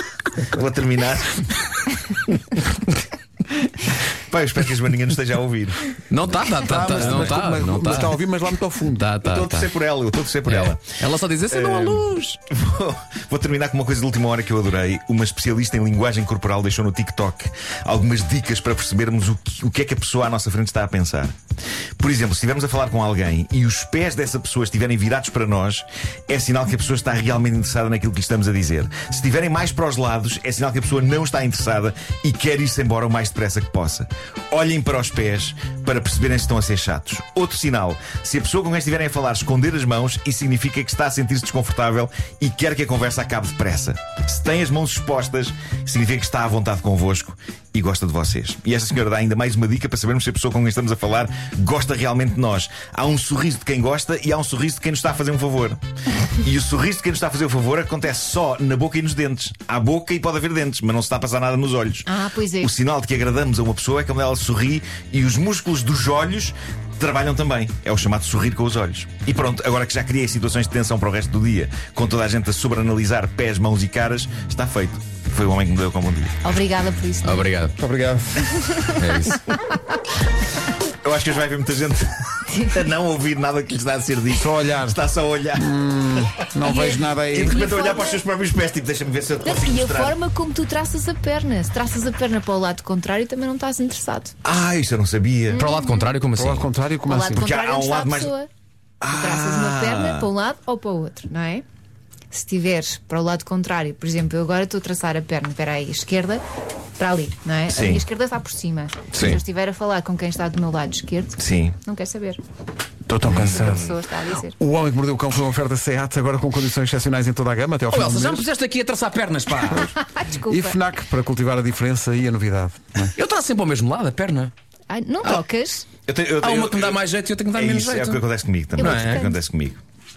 Vou terminar. Pai, eu espero que a Joaninha nos esteja a ouvir. Não tá, está, está, Ah, está, Tá, mas, não mas- está. mas- Não mas está a está. ouvir, mas lá muito ao fundo. Tá, Eu tá, estou a tá. torcer por ela, eu estou a torcer um então por ela. É. Ela só diz assim: não há luz. Vou, vou terminar com uma coisa de última hora que eu adorei. Uma especialista em linguagem corporal deixou no TikTok algumas dicas para percebermos o que, o que é que a pessoa à nossa frente está a pensar. Por exemplo, se estivermos a falar com alguém e os pés dessa pessoa estiverem virados para nós, é sinal que a pessoa está realmente interessada naquilo que lhe estamos a dizer. Se estiverem mais para os lados, é sinal que a pessoa não está interessada e quer ir-se embora o mais depressa que possa. Olhem para os pés para perceberem se estão a ser chatos. Outro sinal: se a pessoa com quem estiverem a falar esconder as mãos, isso significa que está a sentir-se desconfortável e quer que a conversa acabe depressa. Se tem as mãos expostas, significa que está à vontade convosco e gosta de vocês. E esta senhora dá ainda mais uma dica para sabermos se a pessoa com quem estamos a falar gosta realmente de nós. Há um sorriso de quem gosta e há um sorriso de quem nos está a fazer um favor. E o sorriso de quem nos está a fazer o favor acontece só na boca e nos dentes. Há boca e pode haver dentes, mas não se está a passar nada nos olhos. Ah, pois é. O sinal de que agradamos a uma pessoa é quando ela sorri e os músculos dos olhos trabalham também. É o chamado sorrir com os olhos. E pronto, agora que já criei situações de tensão para o resto do dia, com toda a gente a sobreanalisar pés, mãos e caras, está feito. Foi o homem que me deu com bom dia. Obrigada por isso. Obrigado. obrigado. É isso. Eu acho que hoje vai haver muita gente a não ouvir nada que lhes está a ser dito. Só olhar. Está só a olhar. Não vejo nada E aí. de Hum. E a repente a olhar forma- para os seus próprios pés, tipo, deixa-me ver se eu te Não, consigo e a mostrar. forma como tu traças a perna. Se traças a perna para o lado contrário, também não estás interessado. Ah, isso eu não sabia. Para o lado contrário, como assim? Ao lado contrário, como Para o assim? lado Porque há- contrário, há um onde está lado a mais- Ah. pessoa. Tu traças uma perna para um lado ou para o outro, não é? Se tiveres para o lado contrário, por exemplo, eu agora estou a traçar a perna, espera aí, esquerda para ali, não é? A Sim. minha esquerda está por cima. Se eu estiver a falar com quem está do meu lado esquerdo, Sim. não quer saber o Estou tão que a cansado. pessoa está a dizer. O Homem que Mordeu o Cão foi uma oferta SEAT, agora com condições excepcionais em toda a gama, até ao Oh, fim Elsa, do já me mês. puseste aqui a traçar pernas, pá. Ah, desculpa. E FNAC, para cultivar a diferença e a novidade. não é? Eu traço sempre ao mesmo lado a perna. Ai, não Ah. tocas? Eu tenho- eu Há tenho- uma que me dá mais jeito e eu tenho que dar é menos isso, É jeito. o que acontece comigo também. Eu Não gosto é? tanto. acontece comigo.